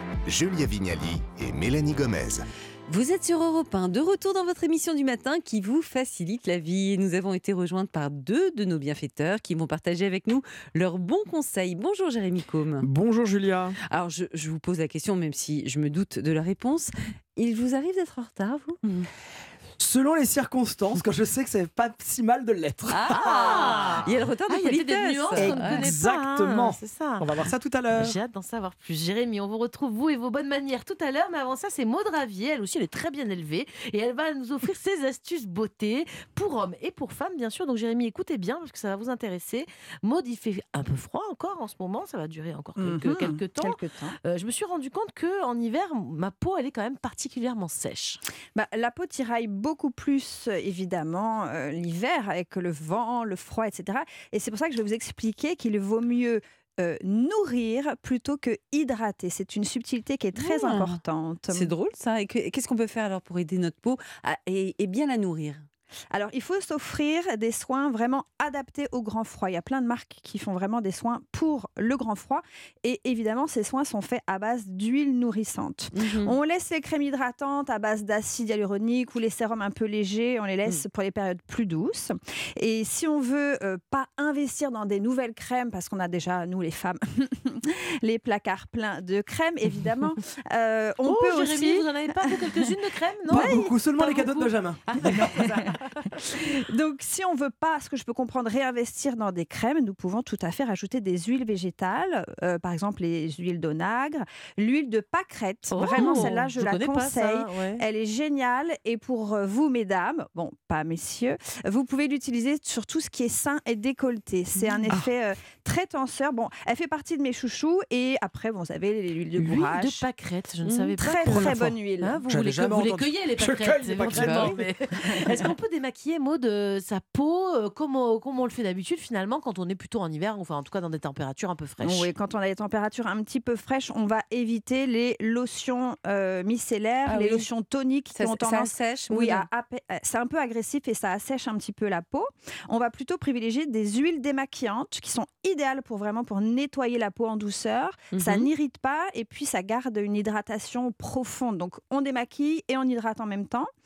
Julia Vignali et Mélanie Gomez. Vous êtes sur Europe 1, de retour dans votre émission du matin qui vous facilite la vie. Nous avons été rejointes par deux de nos bienfaiteurs qui vont partager avec nous leurs bons conseils. Bonjour Jérémy Combe. Bonjour Julia. Alors je, je vous pose la question, même si je me doute de la réponse. Il vous arrive d'être en retard, vous? Selon les circonstances, quand je sais que c'est pas si mal de l'être. Ah Il y a le retard de Ah, il y a peut-être des nuances qu'on ne connaît pas, hein, Exactement. c'est ça. On va voir ça tout à l'heure. J'ai hâte d'en savoir plus. Jérémy, on vous retrouve, vous et vos bonnes manières tout à l'heure. Mais avant ça, c'est Maud Ravier. Elle aussi, elle est très bien élevée. Et elle va nous offrir ses astuces beauté pour hommes et pour femmes, bien sûr. Donc, Jérémy, écoutez bien parce que ça va vous intéresser. Maud, il fait un peu froid encore en ce moment. Ça va durer encore quelques, Mhm. quelques temps. Quelque temps. Euh, je me suis rendu compte que en hiver, ma peau, elle est quand même particulièrement sèche. Bah, la peau tiraille beaucoup plus, euh, évidemment, euh, l'hiver, avec le vent, le froid, etc. Et c'est pour ça que je vais vous expliquer qu'il vaut mieux euh, nourrir plutôt que hydrater. C'est une subtilité qui est très Ah. importante. C'est drôle ça. Et que- qu'est-ce qu'on peut faire alors pour aider notre peau à- et, et bien la nourrir? Alors, il faut s'offrir des soins vraiment adaptés au grand froid. Il y a plein de marques qui font vraiment des soins pour le grand froid. Et évidemment, ces soins sont faits à base d'huile nourrissante. Mhm. On laisse les crèmes hydratantes à base d'acide hyaluronique ou les sérums un peu légers, on les laisse Mm. pour les périodes plus douces. Et si on veut euh, pas investir dans des nouvelles crèmes, parce qu'on a déjà, nous les femmes, les placards pleins de crèmes, évidemment, euh, on oh, peut Jérémy, aussi... vous en avez pas vous, quelques-unes de crème Non? Pas beaucoup, seulement pas les cadeaux de. Benjamin. Donc, si on veut pas, ce que je peux comprendre, réinvestir dans des crèmes, nous pouvons tout à fait rajouter des huiles végétales, euh, par exemple les huiles d'onagre, l'huile de pâquerette. Vraiment, Oh, celle-là, je, la conseille. ça, ouais. Elle est géniale et pour euh, vous, mesdames, bon, pas messieurs, vous pouvez l'utiliser sur tout ce qui est sein et décolleté. C'est un effet euh, très tenseur. Bon, elle fait partie de mes chouchous et après, bon, vous avez l'huile de L'huile bourrage. de pâquerette, je ne Mmh, savez pas. très très bonne huile. Hein, vous voulez vous les cueillez les Je pâquerettes, cueille les pâquerettes, éventuellement, mais- Est-ce qu'on peut démaquiller Maud euh, sa peau euh, comme, on- comme on le fait d'habitude finalement quand on est plutôt en hiver, enfin en tout cas dans des températures un peu fraîches Oui, quand on a des températures un petit peu fraîches, on va éviter les lotions euh, micellaires, Ah les oui. lotions toniques Ça, qui ont ça tendance assèche Oui, c'est un peu agressif et ça assèche un petit peu la peau. On va plutôt privilégier des huiles démaquillantes qui sont idéales pour vraiment pour nettoyer la peau en douceur. Ça Mhm. n'irrite pas et puis ça garde une hydratation profonde. Donc on démaquille et on hydrate en même temps.